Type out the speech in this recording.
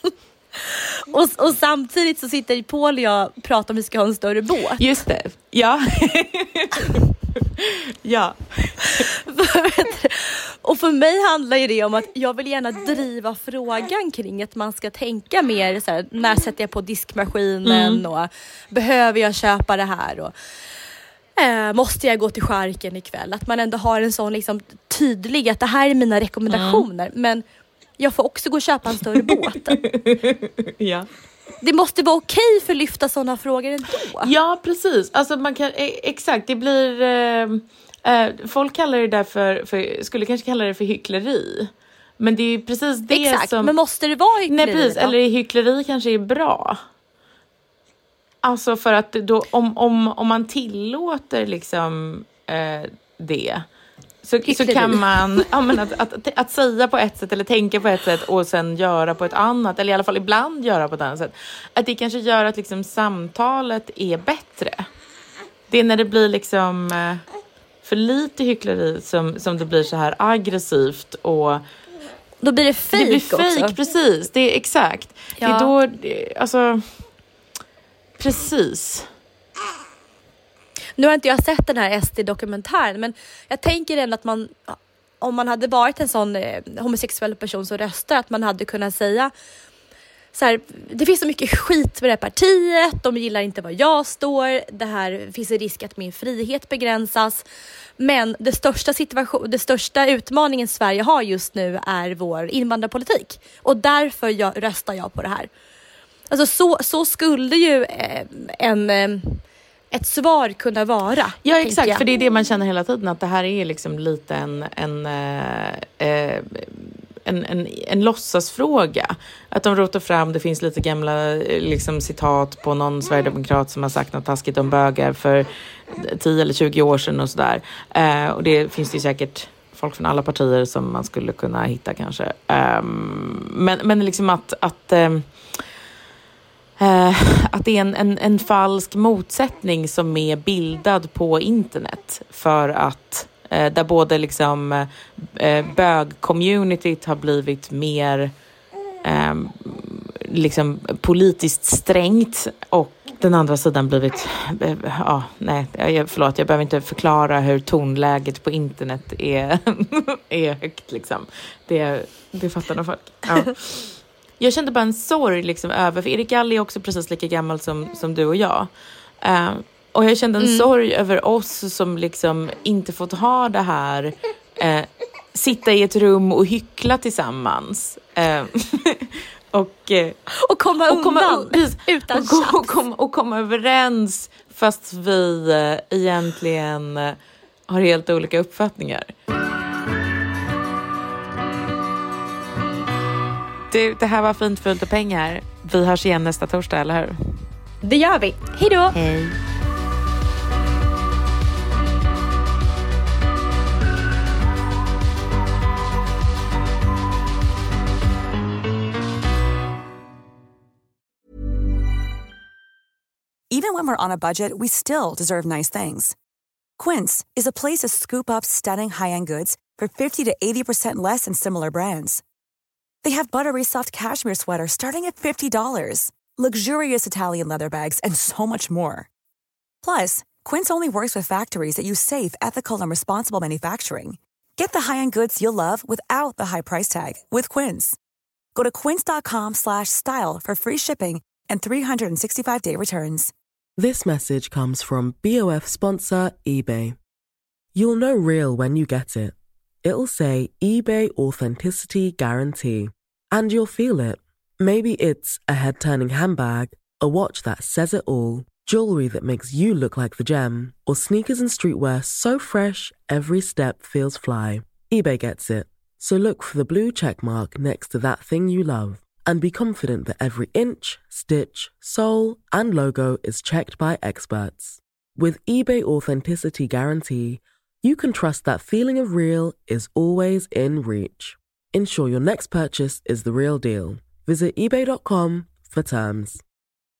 och, och samtidigt så sitter Paul och jag och pratar om vi ska ha en större båt. Just det. Ja. ja. och för mig handlar ju det om att jag vill gärna driva frågan kring att man ska tänka mer så här, när sätter jag på diskmaskinen Mm. och behöver jag köpa det här? Och, eh, måste jag gå till skärken ikväll? Att man ändå har en sån liksom, tydlig att det här är mina rekommendationer Mm. men jag får också gå och köpa en större båt. ja. Det måste vara okej för att lyfta sådana frågor ändå. Ja, precis. Alltså man kan, eh, exakt, det blir... Eh, eh, folk kallar det där för, för, skulle kanske kalla det för hyckleri. Men det är ju precis det Exakt, som... men måste det vara hyckleri Nej, precis. då? Eller hyckleri kanske är bra. Alltså för att då, om, om, om man tillåter liksom eh, det så, så kan man ja, men att, att, att, säga på ett sätt eller tänka på ett sätt och sen göra på ett annat eller i alla fall ibland göra på ett annat sätt. Att det kanske gör att liksom samtalet är bättre. Det är när det blir liksom eh, för lite hyckleri som, som det blir så här aggressivt och Då blir det fejk det blir också. precis. Det är exakt. Det Ja. är då, det- alltså, precis. Nu har inte jag sett den här SD-dokumentären men jag tänker ändå att man om man hade varit en sån eh, homosexuell person som röstar att man hade kunnat säga så här, det finns så mycket skit med det här partiet, de gillar inte var jag står, det här finns en risk att min frihet begränsas. Men det största, situation, det största utmaningen Sverige har just nu är vår invandrarpolitik och därför jag, röstar jag på det här. Alltså så, så skulle ju eh, en, eh, ett svar kunna vara. Ja exakt, jag. för det är det man känner hela tiden att det här är liksom lite en, en, eh, eh, en, en, en låtsasfråga. Att de rotar fram, det finns lite gamla eh, liksom, citat på någon sverigedemokrat som har sagt något taskigt om bögar för 10 eller 20 år sedan och sådär. Eh, och det finns det ju säkert folk från alla partier som man skulle kunna hitta kanske. Ehm, men, men liksom att, att Eh, Eh, att det är en, en, en falsk motsättning som är bildad på internet för att eh, där både liksom eh, eh bög-communityt har blivit mer eh, liksom politiskt strängt och den andra sidan blivit, eh, ja, nej, förlåt, jag behöver inte förklara hur tonläget på internet är, är högt liksom. Det, det fattar nog folk. Ja. Jag kände bara en sorg liksom över, för Erik Galli är också precis lika gammal som, som du och jag. Eh, och jag kände en Mm. sorg över oss som liksom inte fått ha det här, eh, sitta i ett rum och hyckla tillsammans. Eh, Och, Och komma och komma, undan precis, utan och, kom- och, kom, och komma överens fast vi egentligen har helt olika uppfattningar. Du, det här var fint fult och pengar. Vi hörs igen nästa torsdag, eller hur? Det gör vi. Hej då! Hej. Even when we're on a budget, we still deserve nice things. Quince is a place to scoop up stunning high-end goods for 50 to 80% less than similar brands. They have buttery soft cashmere sweaters starting at $50, luxurious Italian leather bags, and so much more. Plus, Quince only works with factories that use safe, ethical, and responsible manufacturing. Get the high-end goods you'll love without the high price tag with Quince. Go to quince.com slash style for free shipping and 365-day returns. This message comes from BOF sponsor eBay. You'll know real when you get it. It'll say eBay Authenticity Guarantee. And you'll feel it. Maybe it's a head turning handbag, a watch that says it all, jewelry that makes you look like the gem, or sneakers and streetwear so fresh every step feels fly. eBay gets it. So look for the blue check mark next to that thing you love and be confident that every inch, stitch, sole, and logo is checked by experts. With eBay Authenticity Guarantee, you can trust that feeling of real is always in reach. Ensure your next purchase is the real deal. Visit eBay.com for terms.